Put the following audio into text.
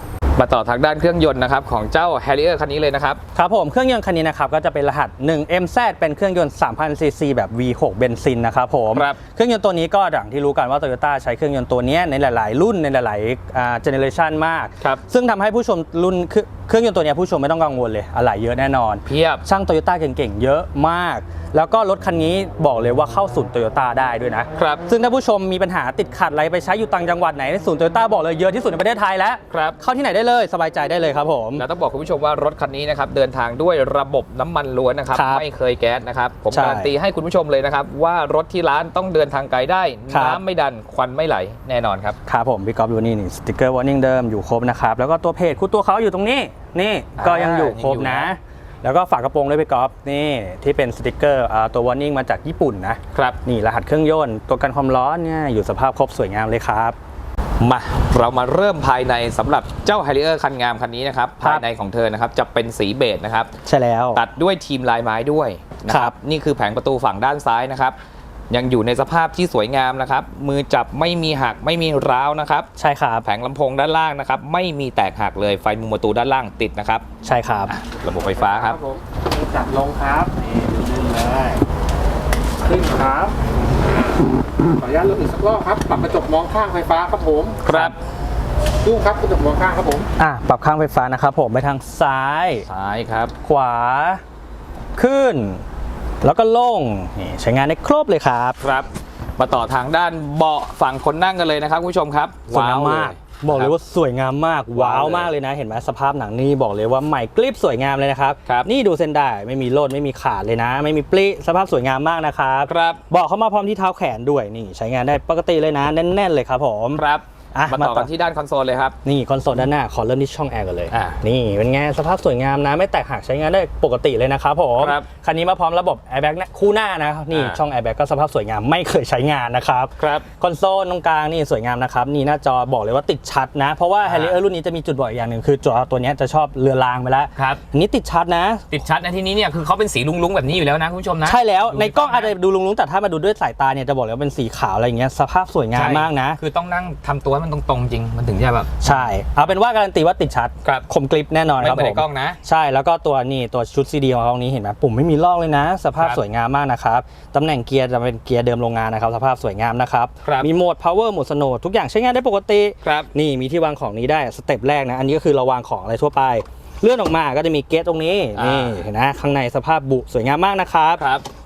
มาต่อทางด้านเครื่องยนต์นะครับของเจ้า Harrier คันนี้เลยนะครับ ครับผมเครื่องยนต์คันนี้นะครับก็จะเป็นรหัส 1MZ เป็นเครื่องยนต์ 3,000ซีซีแบบ V6 เบนซินนะครับผมครับเครื่องยนต์ตัวนี้ก็อย่างที่รู้กันว่า Toyota ใช้เครื่องยนต์ตัวเนี้ยในหลาย ๆ รุ่นในหลายๆเจเนเรชันมากครับซึ่งทำให้ผู้ชมรุ่นเครื่องเครื่องยนต์ตัวเนี้ยผู้ชมไม่ต้องกังวลเลยอะไหล่เยอะแน่นอน เพียบช่างโตโยต้าเก่งๆ เยอะมาก แล้วก็รถคันนี้บอกเลยว่าเข้าศูนย์โตโยต้าได้ด้วยนะครับซึ่งถ้าผู้ชมมีปัญหาติดขัดอะไรไปใช้อยู่ต่างจังหวัดไหนศูนย์โตโยต้าบอกเลยเยอะที่สุดในประเทศไทยแล้วครับเข้าที่ไหนได้เลยสบายใจได้เลยครับผม แล้วต้องบอกคุณผู้ชมว่ารถคันนี้นะครับเดินทางด้วยระบบน้ำมันล้วนนะครับครับไม่เคยแก๊สนะครับผมใช่ การันตีให้คุณผู้ชมเลยนะครับว่ารถที่ร้านต้องเดินทางไกลได้ครับน้ำไม่ดันควันไม่ไหลแน่นอนครับ ครับผมพี่กอล์ฟดูนี่นี่สติกเกอร์วอร์นิ่งเดิมอยู่ครบนะครับ แล้วก็ตัวเพจคู่ตัวเขาอยู่ตรงนี้นี่อ่าก็ยังอยู่ครบยังอยู่นะนะแล้วก็ฝากระโปรงด้วยพี่กอล์ฟนี่ที่เป็นสติกเกอร์อ่าตัววอร์นิ่งมาจากญี่ปุ่นนะครับ นี่รหัสเครื่องยนต์ตัวกันความร้อนเนี่ยอยู่สภาพครบสวยงามเลยครับ มาเรามาเริ่มภายในสำหรับเจ้า Harrier คันงามคันนี้นะครับครับ ภายในของเธอนะครับจะเป็นสีเบจนะครับ ใช่แล้ว ตัดด้วยทีมลายไม้ด้วยนะคครัรับบนี่คือแผงประตูฝั่งด้านซ้ายนะครับ ยังอยู่ในสภาพที่สวยงามนะครับ มือจับไม่มีหักไม่มีร้าวนะครับ ใช่ครับ แผงลำโพงด้านล่างนะครับ ไม่มีแตกหักเลยไฟมุมประตูด้านล่างติดนะครับ ใช่ครับ ระบบไฟฟ้าครับผมจัดลงครับนี่ขึ้นเลยขึ้นครับ ขออนุญาตลงอีกสักรอบครับ ปรับกระจกมองข้างไฟฟ้าครับผมครับดูครับกระจกมองข้างครับผมอะปรับข้างไฟฟ้านะครับผมไปทางซ้าย ซ้ายครับ ขวา ขึ้น แล้วก็ลงนี่ใช้งานได้ครบเลยครับ ครับ มาต่อทางด้านเบาะฝั่งคนนั่งกันเลยนะครับคุณผู้ชมครับสวยงามมาก บอกเลยว่าสวยงามมาก ว้าวว้าวเลยมากเลยนะ เห็นไหมสภาพหนังนี่บอกเลยว่าใหม่กริบสวยงามเลยนะครับครับ นี่ดูเส้นได้ไม่มีโลดไม่มีขาดเลยนะ ไม่มีปลิสภาพสวยงามมากนะครับครับเบอกเข้ามาพร้อมที่เท้าแขนด้วยนี่ใช้งานได้ปกติเลยนะแน่นๆเลยครับผมครับ อะมาต่อมาต่กัอนที่ด้านคอนโซลเลยครับ นี่คอนโซลด้านหน้าขอเริ่มที่ช่องแอร์กันเลย อะนี่เป็นไงสภาพสวยงามนะ ไม่แตกหักใช้งานได้ปกติเลยนะครับผมครับคันนี้มาพร้อมระบบแอร์แบ็กคู่หน้านะนี่อ่าช่องแอร์แบ็กก็สภาพสวยงามไม่เคยใช้งานนะครับครับคอนโซลตรงกลางนี่สวยงามนะครับนี่หน้าจอบอกเลยว่าติดชัดนะ เพราะว่าอ่าแฮร์รี่เออร์รุ่นนี้จะมีจุดบอดอีกอย่างหนึ่งคือจอตัวเนี้ยจะชอบเลือนลางไปแล้วครับ อันนี้ติดชัดนะ ติดชัดในที่นี้เนี่ยคือเขาเป็นสีลุงๆแบบนี้อยู่แล้วนะคุณผู้ชมนะ ใช่แล้วดูในกล้องภพอาจจะดูลุงๆแต่ถ้ามาดูด้วยสายตาเนี่ยจะบอกเลยว่าเป็นสีขาวอะไรอย่างเงี้ยสภาพสวยงามใช่ มากนะ คือต้องนั่งทำตัวให้มันตรงๆจริงมันถึงจะแบบใช่ เอาเป็นว่าการันตีว่าติดชัดครับคมกริปแน่นอนไม่ครับเหมือนผในม กล้องนะ ใช่แล้วก็ตัวนี่ตัวชุดซีดีของเขานี้เห็นไหมปุ่มไม่มีลอกเลยนะ สภาพครับสวยงามมากนะครับตำแหน่งเกียร์จะเป็นเกียร์เดิมโรงงานนะครับ สภาพสวยงามนะครับ ครับมีโหมด power โหมด snow ทุกอย่างใช้งานได้ปกติ ครับนี่มีที่วางของนี้ได้สเต็ปแรกนะ อันนี้ก็คือเราวางของอะไรทั่วไป เลื่อนออกมาก็จะมีเกตตรงนี้อ่านี่ นี่เห็นนะข้างในสภาพบุสวยงามมากนะครับ ครับ